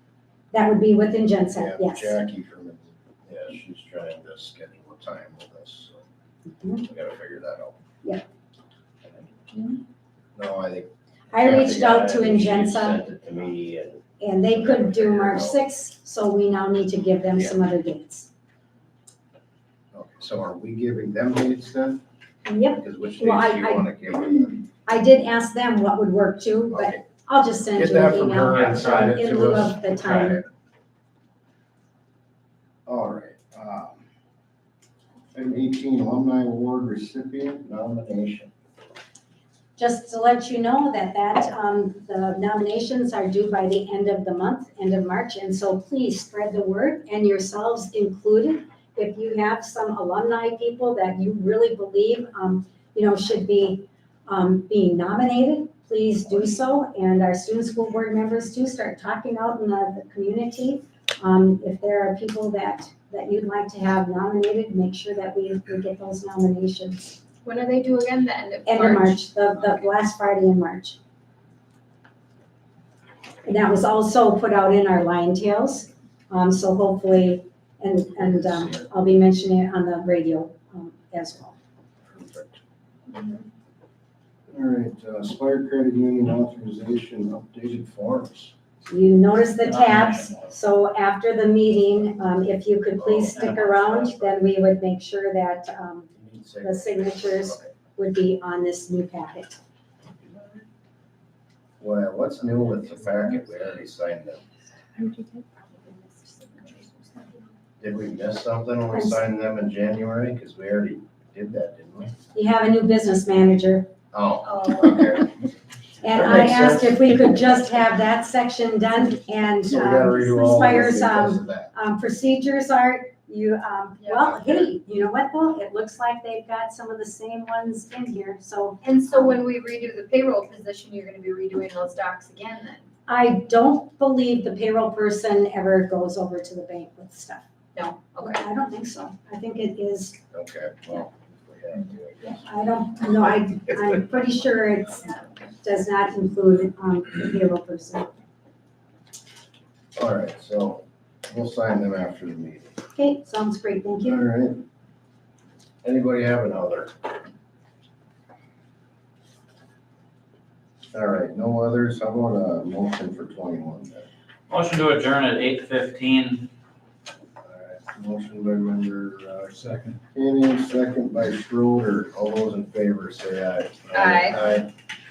That would be within Genset, Yeah, yes. Jackie from, yeah, she's trying to schedule a time with us, so we gotta figure that out. Mm-hmm. Yeah. No, I think. I reached out to Kathy got it, she Ingenza Sent it to me and and they could do Oh. March sixth, so we now need to give them some other dates. Okay, so are we giving them dates then? Yep, Because which dates do Well, I- you I- want to give them? I did ask them what would work too, but Okay, I'll just send Get you an that from email her and send it in to lieu us. of the time. All right. um, Item eighteen, alumni award recipient nomination. Just to let you know that that, um, the nominations are due by the end of the month, end of March, and so please spread the word and yourselves included. If you have some alumni people that you really believe, um, you know, should be, um, being nominated, please do so. And our student school board members too, start talking out in the, the community. Um, if there are people that, that you'd like to have nominated, make sure that we, we get those nominations. When are they due again? The end of End of March, the, the last Friday in March. And that was also put out in our Lion Tales, um, so hopefully, and, and, um, I'll be mentioning it on the radio, um, as well. Perfect. All right, uh, Spire Credit Union authorization updated forms. You notice the tabs, so after the meeting, um, if you could please stick around, then we would make sure that, um, The signatures. would be on this new packet. Well, what's new with the packet? We already signed them. Did we miss something when we I'm s- signed them in January? Because we already did that, didn't we? You have a new business manager, Oh, Oh, okay. and That I makes asked sense. if we could just have that section done and, So we gotta redo um, all of Spire's, this um, because of that. um, procedures are, you, um, Yeah. well, hey, you know what though? It looks like they've got some of the same ones in here, so and so when we redo the payroll position, you're gonna be redoing those docs again then? I don't believe the payroll person ever goes over to the bank with stuff. No, okay. I don't think so. I think it is, Okay, well, if we have to, I guess. I don't, no, I, I'm pretty sure it's, does not include, um, the payroll person. All right, so we'll sign them after the meeting. Okay, sounds great, thank All you. right. Anybody have another? All right, no others. I want a motion for twenty-one then. Motion to adjourn at eight fifteen. All right, Motion by member, uh, Second. Kenny, second by Schroeder. All those in favor, say aye. Aye. Aye.